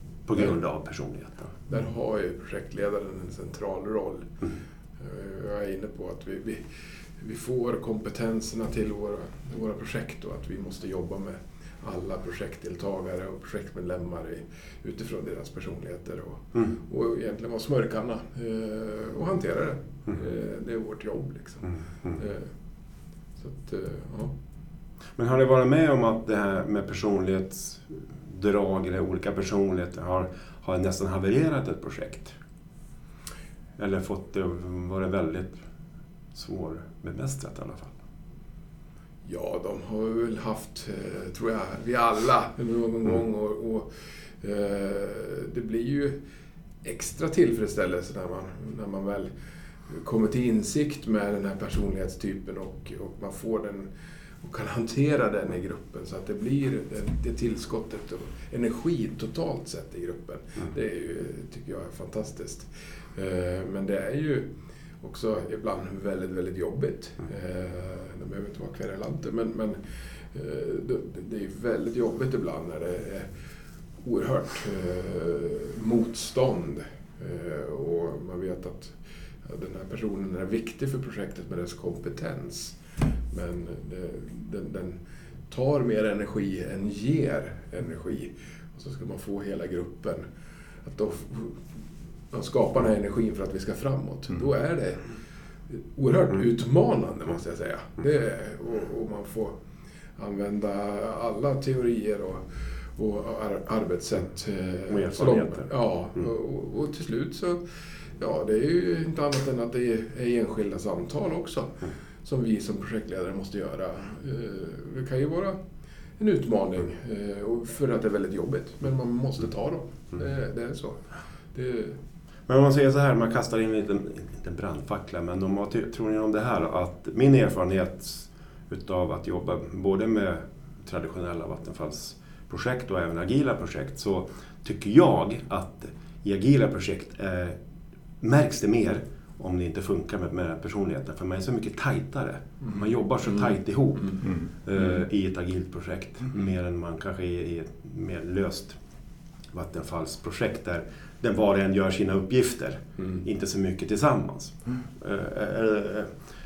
på grund av personligheten. Där har ju projektledaren en central roll. Mm. Eh, Jag är inne på att vi, vi, vi får kompetenserna till våra, våra projekt och att vi måste jobba med alla projektdeltagare och projektmedlemmar utifrån deras personligheter och, Mm. och egentligen vara smörkanna eh, och hantera det. Mm. Eh, det är vårt jobb. Liksom. Mm. Mm. Eh, så att, ja. Men har ni varit med om att det här med personlighetsdrag eller olika personligheter har, har nästan havererat ett projekt? Eller fått det varit väldigt svårbemästrat i alla fall? Ja, de har väl haft, eh, tror jag, vi alla någon Mm. gång. Och, och, eh, det blir ju extra tillfredsställelse när man, när man väl kommer till insikt med den här personlighetstypen och, och man får den och kan hantera den i gruppen så att det blir det, det tillskottet och energi totalt sett i gruppen. Mm. Det är ju, tycker jag är fantastiskt. Eh, Men det är ju också ibland väldigt, väldigt jobbigt. Eh, Det behöver inte vara kverulanter, men, men eh, det, är väldigt jobbigt ibland när det är oerhört eh, motstånd. Och man vet att den här personen är viktig för projektet med dess kompetens. Men den, den tar mer energi än ger energi. Och så ska man få hela gruppen att då man skapar den här energin för att vi ska framåt. Mm. Då är det oerhört Mm. utmanande måste jag säga. Det är, och, och man får använda alla teorier och, och ar, arbetssätt. eh, Och erfarenheter. Ja, Mm. och, och, till slut så Ja, det är ju inte annat än att det är, enskilda samtal också. Mm. Som vi som projektledare måste göra. Eh, Det kan ju vara en utmaning eh, för att det är väldigt jobbigt. Men man måste ta dem. Mm. Det, det är så. Det, Men om man säger så här, man kastar in en liten, inte en brandfackla, men om, vad tror ni om det här? Att min erfarenhet utav att jobba både med traditionella vattenfallsprojekt och även agila projekt så tycker jag att i agila projekt eh, märks det mer om det inte funkar med, med personligheten. För man är så mycket tajtare. Man jobbar så Mm. tajt ihop Mm. eh, i ett agilt projekt. Mer än man kanske är i ett mer löst vattenfallsprojekt där, där var och en gör sina uppgifter. mm. Inte så mycket tillsammans. Eh, är,